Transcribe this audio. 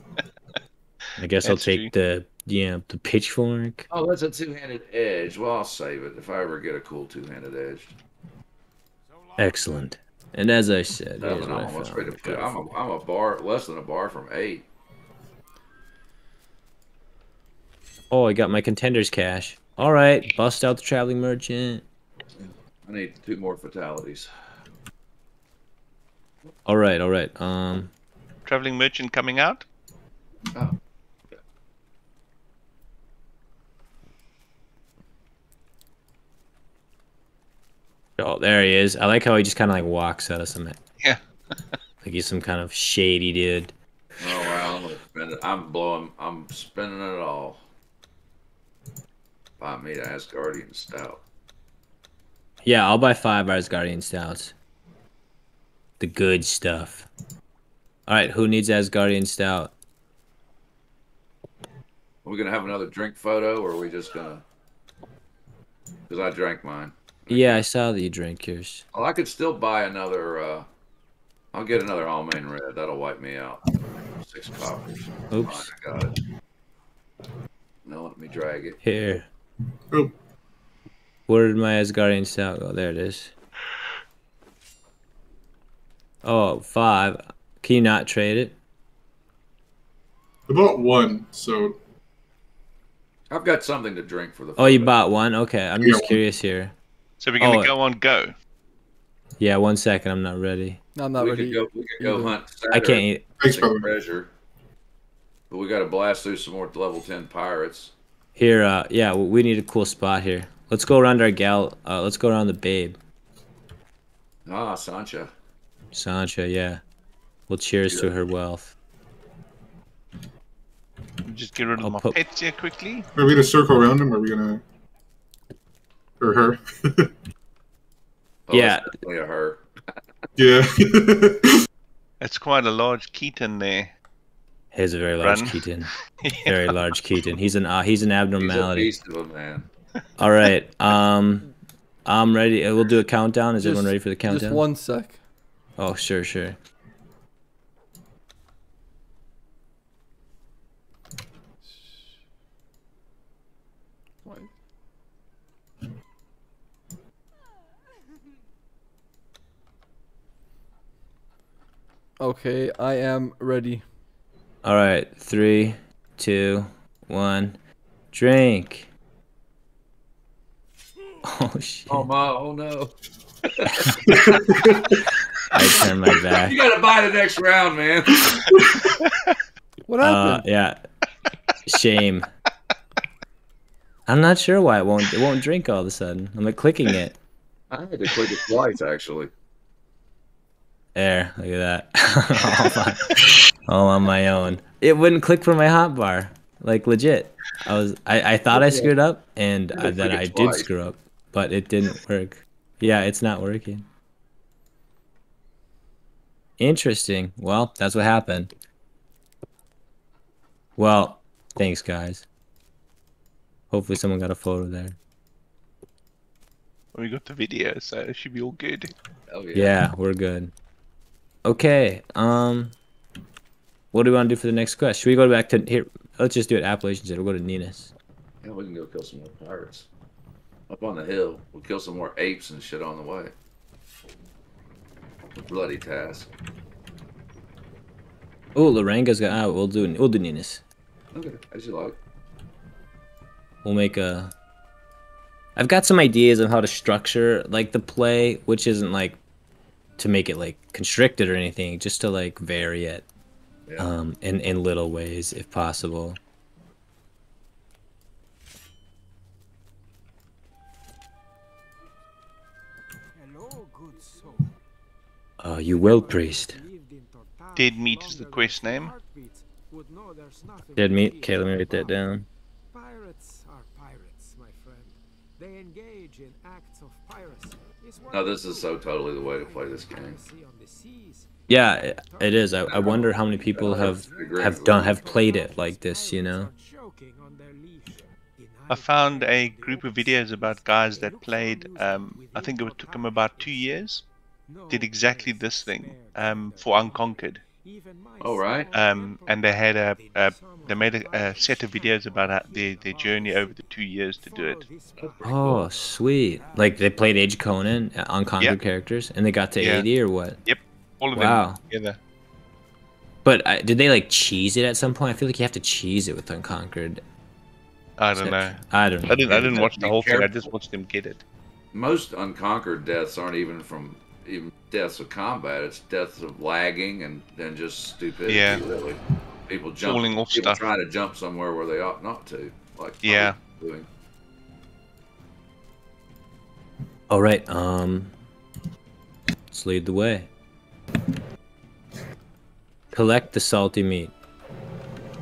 I guess I'll That's take the yeah the pitchfork. Oh, that's a two-handed edge. Well, I'll save it if I ever get a cool two-handed edge. Excellent. And as I said, Hell, here's I'm almost ready to put. I'm a, I'm a bar less than a bar from eight. Oh, I got my contenders cash. All right, bust out the traveling merchant. I need two more fatalities. All right, all right. Um, Traveling merchant coming out. Oh. Oh, there he is. I like how he just kind of like walks out of some. Yeah. like he's some kind of shady dude. Oh wow, I'm gonna spend it. I'm blowing. I'm spinning it all. Buy me the Asgardian stout. Yeah, I'll buy five Asgardian stouts. The good stuff. All right, who needs Asgardian stout? Are we gonna have another drink photo, or are we just gonna? Because I drank mine. Yeah, I saw that you drank yours. Well, I could still buy another. uh I'll get another Almain Red. That'll wipe me out. Six coppers. Oops. Fine, I got it. No, let me drag it. Here. Oh. Where did my Asgardian stout go? There it is. Oh, five. Can you not trade it? I bought one, so I've got something to drink for the. Oh, you bought one? Okay, I'm just curious here. So we're gonna Oh, go on go. Yeah, one second. I'm not ready. No, I'm not we ready. could go. We could go either. hunt. I can't eat. Thanks, Saturn brother. treasure. But we got to blast through some more level ten pirates. Here, uh, yeah, we need a cool spot here. Let's go around our gal. Uh, let's go around the babe. Ah, Sancha. Sancha, yeah. We'll cheers to her wealth. Just get rid of I'll my put- pets here quickly. Are we gonna circle around him? Or are we gonna or her? Oh, Yeah. definitely a her. yeah. It's quite a large Keaton there. He's a very large Run. Keaton. Very large Keaton. He's an uh, he's an He's a abnormality. beast of a man. All right. Um, I'm ready. Uh, We'll do a countdown. Is everyone ready for the countdown? Just one sec. Oh, sure, sure. Okay, I am ready. All right. Three, two, one. Drink. Oh shit! Oh my! Oh no! I turned my back. You got to buy the next round, man. What Uh, happened? yeah. Shame. I'm not sure why it won't it won't drink all of a sudden. I'm like clicking it. I had to click it twice actually. There, look at that. all, on, all on my own. It wouldn't click from my hotbar. Like legit. I was I, I thought I screwed up and You uh, then I did screw up, but it didn't work. Yeah, it's not working. Interesting. Well, that's what happened. Well, thanks guys. Hopefully someone got a photo there. We got the video, so it should be all good. Hell yeah. Yeah, we're good. Okay, um what do we want to do for the next quest? Should we go back to here? Let's just do it Appalachians. We'll go to Ninus. Yeah, we can go kill some more pirates. Up on the hill, we'll kill some more apes and shit on the way. A bloody task. Oh, Loranga's got. Ah, we'll do. We'll do Ninus. Okay, as you like. We'll make a. I've got some ideas on how to structure like the play, which isn't like to make it like constricted or anything, just to like vary it, Yeah. um, in in little ways if possible. Hello, good soul. Uh, you will, priest. Lived in Tortal Dead meat is the longer quest name. heartbeats would know there's nothing Dead meat. Okay, let me write that down. Pirates are pirates, my friend. They engage in acts of piracy. It's No, this is so totally the way to play this game. piracy on the seas. Yeah, it- it is. I, I wonder how many people have have done have played it like this. You know. I found a group of videos about guys that played. Um, I think it took them about two years. Did exactly this thing um, for Unconquered. Oh right. Um, and they had a, a they made a, a set of videos about how their their journey over the two years to do it. Oh, sweet. Like they played Age of Conan uh, Unconquered Yeah. characters, and they got to Yeah. 80 or what? Yep, all of Wow. them together. But uh, did they like cheese it at some point? I feel like you have to cheese it with Unconquered. I don't know. I don't know. I didn't. I didn't watch the whole thing. I just watched them get it. Most unconquered deaths aren't even from even deaths of combat. It's deaths of lagging and then just stupidity. Yeah. Really, people jumping, Falling off people stuff. trying to jump somewhere where they ought not to. Like Yeah. Doing. All right. Um. Let's lead the way. Collect the salty meat.